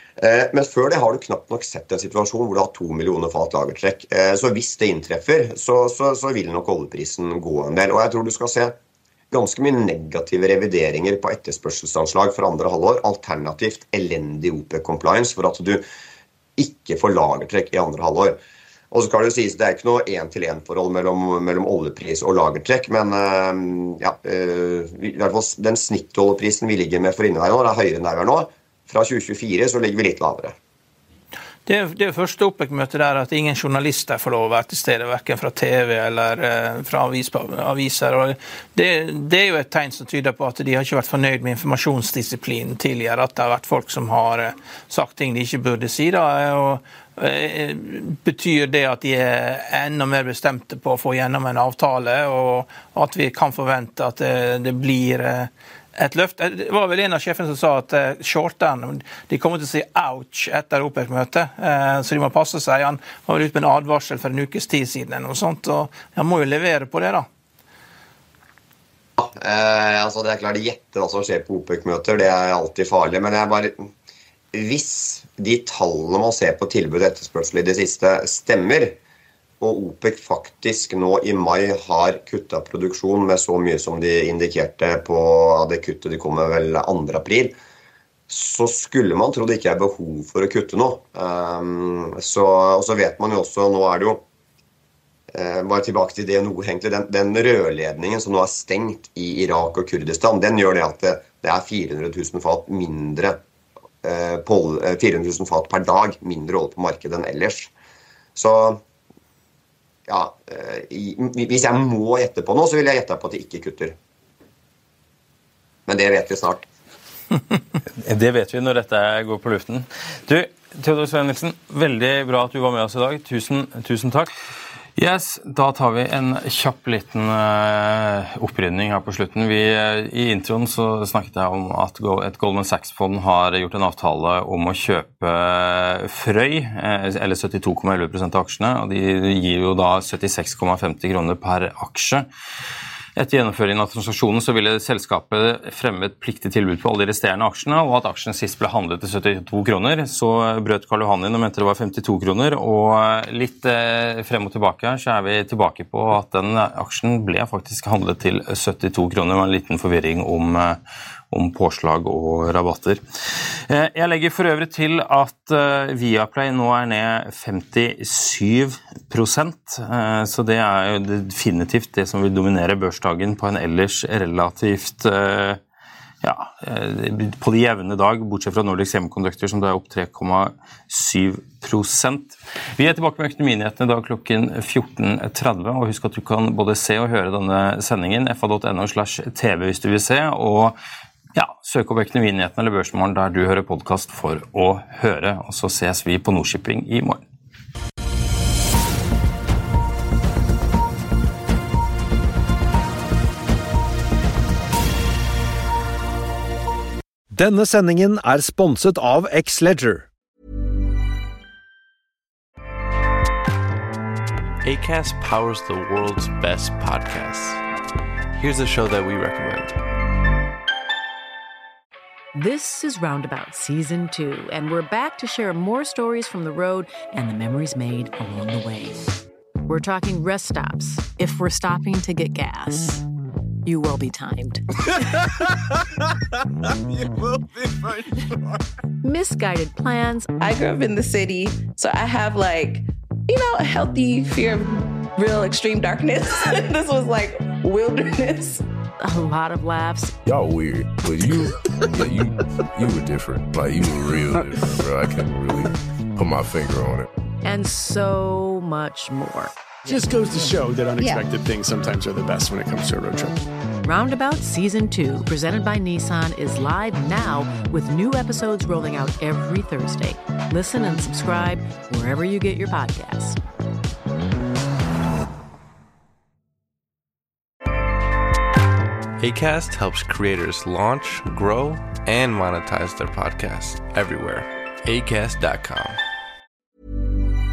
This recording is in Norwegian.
Eh, men før det har du knapt nok sett en situasjon hvor du har to millioner fat lagertrekk. Så hvis det inntreffer, så, så, så, vil nok oljeprisen gå en del. Og jeg tror du skal se ganske mye negative revideringer på etterspørselsanslag for andre halvår. Alternativt elendig OPEC-compliance for at du ikke får lagertrekk i andre halvår. Og så skal Det sies, det er ikke noe én-til-én-forhold mellom, mellom, oljepris og lagertrekk, men uh, ja, uh, i hvert fall den snittoljeprisen vi ligger med for inneværende år, er høyere enn der vi er nå. Fra 2024 så ligger vi litt lavere. Det, det første OPEC-møtet der at ingen journalister får lov å være til stede, verken fra TV eller eh, fra avis, aviser. Det, det, er jo et tegn som tyder på at de har ikke vært fornøyd med informasjonsdisiplinen tidligere. At det har vært folk som har eh, sagt ting de ikke burde si. Da, og eh, Betyr det at de er enda mer bestemte på å få gjennom en avtale, og at vi kan forvente at det blir et løft. Det var vel en av sjefene som sa at uh, de kommer til å si ouch etter OPEC-møtet, uh, så de må passe seg. Han var vel ute med en advarsel for en ukes tid siden, eller noe sånt, og han må jo levere på det, da. Ja, eh, altså det er klart gjette hva som skjer på OPEC-møter, det er alltid farlig. Men jeg bare, hvis de tallene man ser på tilbud og etterspørsel i det siste, stemmer, og OPEC faktisk nå i mai har kutta produksjon med så mye som de indikerte på det kuttet de kom med vel 2. april, så skulle man tro det ikke er behov for å kutte noe. Um, så, og så vet man jo også, nå er det jo uh, bare tilbake til det nå, egentlig, den, den, rørledningen som nå er stengt i Irak og Kurdistan, den gjør det at det, det er 400 000 fat mindre uh, 400 000 fat per dag mindre olje på markedet enn ellers. Så ja, i, Hvis jeg må gjette på noe, så vil jeg gjette på at de ikke kutter. Men det vet vi snart. det vet vi når dette går på luften. Du, Theodor Svendelsen, veldig bra at du var med oss i dag. Tusen, tusen takk. Yes, Da tar vi en kjapp liten uh, opprydning her på slutten. Vi, uh, I introen så snakket jeg om at et Goldman Sachs-fond har gjort en avtale om å kjøpe uh, Frøy, eller 72,11% av aksjene. og De gir jo da 76,50 kroner per aksje. Etter gjennomføringen av transaksjonen så ville selskapet fremme et pliktig tilbud på alle de resterende aksjene, og at aksjen sist ble handlet til 72 kroner. Så brøt Karl Johan inn og mente det var 52 kroner. Og litt eh, frem og tilbake her så er vi tilbake på at den aksjen ble faktisk handlet til 72 kroner. Det var en liten forvirring om eh, om påslag og rabatter. Eh, jeg legger for øvrig til at eh, Viaplay nå er ned 57 eh, så det er jo definitivt det som vil dominere børsdagen på en ellers relativt ja, på de jevne dag, bortsett fra Nordic Semiconductor, som da er opp 3,7% Vi er tilbake med Økonominyhetene da klokken 14.30. og Husk at du kan både se og høre denne sendingen fa.no slash tv hvis du vil se. og ja, søk opp Økonominyhetene eller Børsmorgen der du hører podkast for å høre. Og så ses vi på Nordshipping i morgen. Denne sendingen er sponset av X-Leger. ACAST powers the world's best podcasts. Here's a show that we recommend. This is Roundabout Season 2, and we're back to share more stories from the road and the memories made along the way. We're talking rest stops, if we're stopping to get gas. You will be timed. you will be for sure. Misguided plans. I grew up in the city, so I have like, you know, a healthy fear of real extreme darkness. this was like wilderness a lot of laughs. Y'all weird, but you, yeah, you, you were different. Like you were real different, bro. I can't really put my finger on it. And so much more. Just goes to show that unexpected yeah. things sometimes are the best when it comes to a road trip. Roundabout Season 2, presented by Nissan, is live now with new episodes rolling out every Thursday. Listen and subscribe wherever you get your podcasts. ACAST helps creators launch, grow, and monetize their podcasts everywhere. ACAST.com.